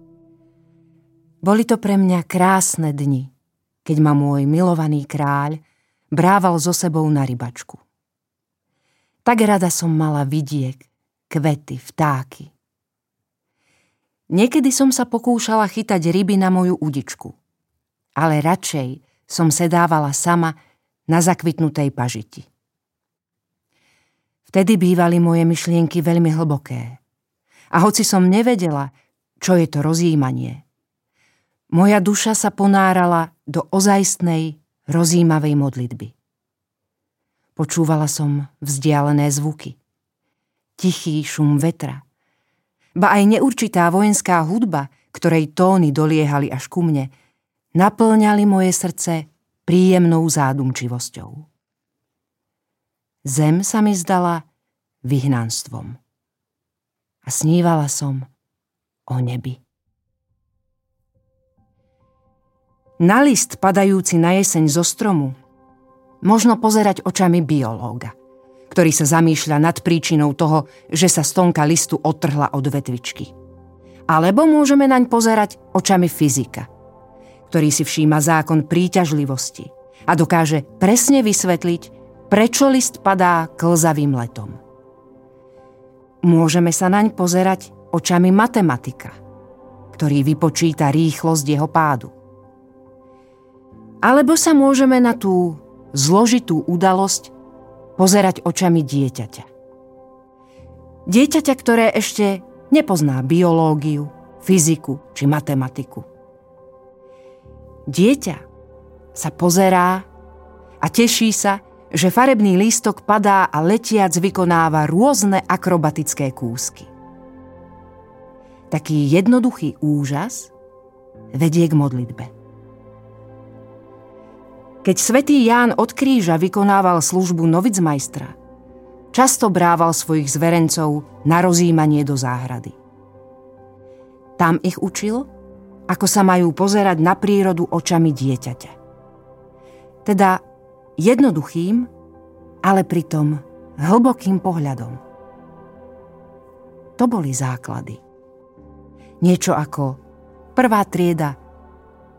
Boli to pre mňa krásne dni, keď ma môj milovaný kráľ brával so sebou na rybačku. Tak rada som mala vidiek, kvety, vtáky. Niekedy som sa pokúšala chytať ryby na moju udičku, ale radšej som sedávala sama na zakvitnutej pažiti. Vtedy bývali moje myšlienky veľmi hlboké. A hoci som nevedela, čo je to rozjímanie, moja duša sa ponárala do ozajstnej, rozjímavej modlitby. Počúvala som vzdialené zvuky. Tichý šum vetra. Ba aj neurčitá vojenská hudba, ktorej tóny doliehali až ku mne, naplňali moje srdce príjemnou zádumčivosťou. Zem sa mi zdala vyhnanstvom. A snívala som o nebi. Na list padajúci na jeseň zo stromu možno pozerať očami biológa, ktorý sa zamýšľa nad príčinou toho, že sa stonka listu odtrhla od vetvičky. Alebo môžeme naň pozerať očami fyzika, ktorý si všíma zákon príťažlivosti a dokáže presne vysvetliť, prečo list padá klzavým letom. Môžeme sa naň pozerať očami matematika, ktorý vypočíta rýchlosť jeho pádu. Alebo sa môžeme na tú zložitú udalosť pozerať očami dieťaťa. Dieťaťa, ktoré ešte nepozná biológiu, fyziku či matematiku. Dieťa sa pozerá a teší sa, že farebný lístok padá a letiac vykonáva rôzne akrobatické kúsky. Taký jednoduchý úžas vedie k modlitbe. Keď svätý Ján od kríža vykonával službu novicmajstra, často brával svojich zverencov na rozímanie do záhrady. Tam ich učil, ako sa majú pozerať na prírodu očami dieťaťa. Teda jednoduchým, ale pritom hlbokým pohľadom. To boli základy. Niečo ako prvá trieda